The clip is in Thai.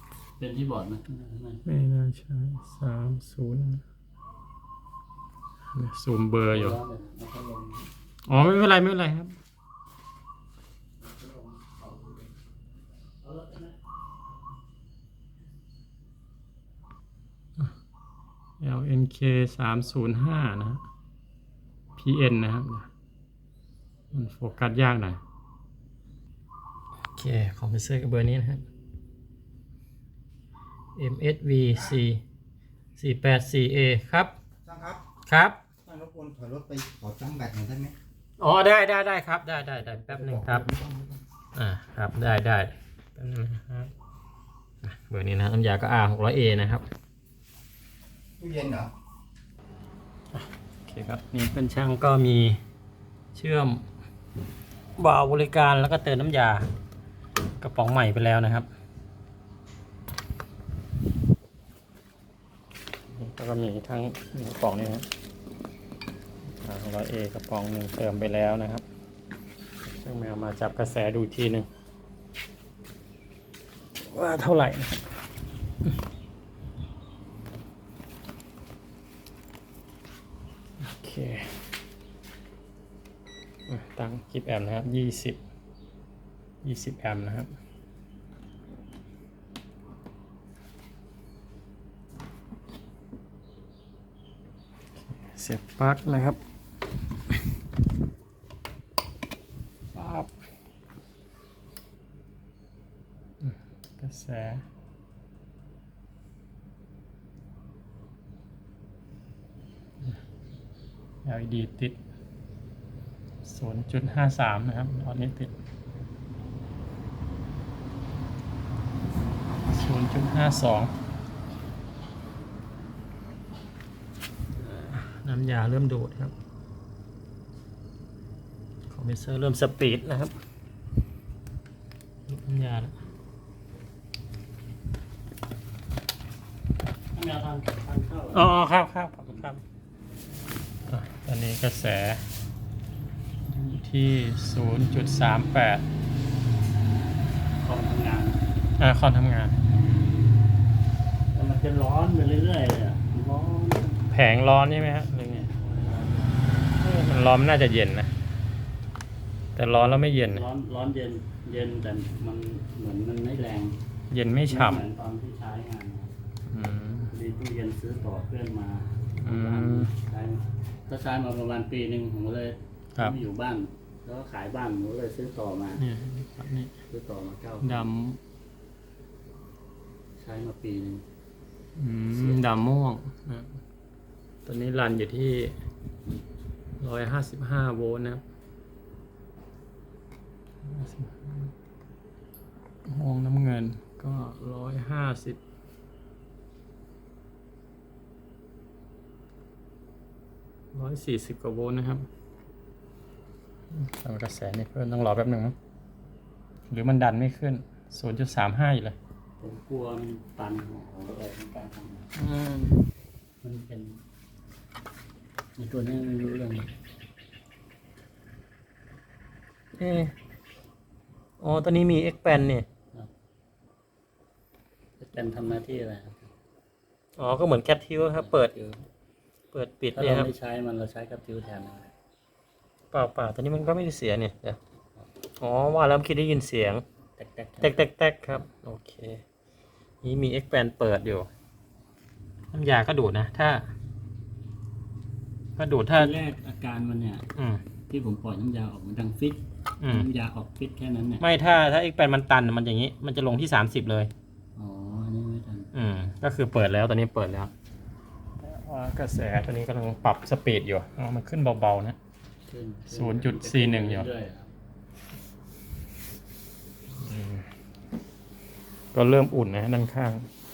เป็นที่บอร์ดไหมไม่น่าใช่สามศูนย์ซูมเบอร์อยู่เอาพัดลมอ๋อ ไม่เป็นไร ไม่เป็นไรครับ LNK สามศูนย์ห้านะฮะ PN นะครับ มันโฟกัสยากหน่อยโอ เค คอมเพรสเซอร์กับเบอร์นี้นะครับ MSV C 484A ครับ ช่างครับครับ ช่างรบกวนถอยรถไปขอจ้ำแบตหน่อยได้ไหมอ๋อ ได้ได้ได้ครับ ได้ได้ได้แป๊บหนึ่งครับ อ่า ครับ ได้ได้แป๊บนึงนะครับอะเบอร์นี้นะน้ำยาก็ R 600A นะครับ ตู้เย็นเหรอ โอเคครับ นี่เป็นช่างก็มีเชื่อมวาล์วบริการแล้วก็เติมน้ำยา กระป๋องใหม่ไปแล้วนะครับแล้วก็มีทั้งกระป๋องนี่นะร้อยเอกระป๋องหนึ่งเติมไปแล้วนะครับ ซึ่งแมวมาจับกระแสดูทีหนึ่งว่าเท่าไหร่นะโอเคตั้งกิบแอมนะครับยี่สิบ ยี่สิบแอมป์นะครับเสียบปลั๊กนะครับปั๊บกระแส LED ติด 0.53 นะครับตอนนี้ติด 0.52น้ำยาเริ่มดูดครับ คอมเพรสเซอร์เริ่มสปีดนะครับำยาแล้วน้ำยาทานทานข้าวอ๋อครับครับขอบคุณครับอะตอนนี้กระแสอยู่ที่ 0.38 คอมทำงาน อ่า คอนทำงานแต่มัน จะร้อนไปเรื่อยๆเลยอะร้อนแผงร้อนใช่ไหมฮะหรือไงเออมันร้อนมันน่าจะเย็นนะ แต่ร้อนแล้วไม่เย็นนะร้อนร้อนเย็นเย็นแต่มันเหมือนมันไม่แรงเย็นไม่ฉ่เหมือนตอนที่ใช้งานำอืมพอดีตู้เย็นซื้อต่อเพื่อนมาอืม ใช้ก็ใช้มาประมาณปีหนึ่งผมก็เลยครับ ไม่อยู่บ้าน แล้วก็ขายบ้านผมก็เลยซื้อต่อมานี่ครับนี่ซื้อต่อมาเก้าดใช้มาปีหนึงำอืม ดำม่วงนะตอนนี้รันอยู่ที่ร้อยห้าสิบห้าโวลต์นะครับม่วงน้ำเงินก็ร้อยห้าสิบร้อยสี่สิบกว่าโวลต์นะครับทำกระแสนี่เพิ่มต้องรอแป๊บหนึ่งนะหรือมันดันไม่ขึ้น 0.35อยู่เลย ผมกลัวมันตันหัวอะไรในการทำงานอืมมันเป็นในตัวนี้ไม่รู้เรื่องเอออ๋อตอนนี้มี expand เนี่ย เป็นทำหน้าที่อะไรครับอ๋อ ก็เหมือนแคททิวครับ เปิด คือเปิดปิดถ้าเนี่ยเราครับ ไม่ใช้มันเราใช้กับทิวแทนนะเปล่าเปล่าตอนนี้มันก็ไม่ได้เสียเนี่ยเดี๋ยวอ๋อ ว่าแล้วเมื่อคิดได้ยินเสียง แตกแตกแตกแตกแตกครับ โอเค นี่มี expand เปิดอยู่ น้ำยาก็ดูดนะ ถ้า ก็ดูดถ้า ทีแรกอาการมันเนี่ย อืม ที่ผมปล่อยน้ำยาออกมันดังฟิตอืม น้ำยาออกฟิตแค่นั้นเนี่ยไม่ถ้าถ้า expand มันตันมันอย่างนี้ มันจะลงที่ 30 เลย อ๋ออันนี่ไม่ทันอืม ก็คือเปิดแล้วตอนนี้เปิดแล้วว่ากระแสตัวนี้กำลังปรับสปีดอยู่อ๋อมันขึ้นเบาๆนะ ขึ้นศูนย์จุดสี่หนึ่งอยู่ เรื่อยๆครับ ก็เริ่มอุ่นนะด้านข้าง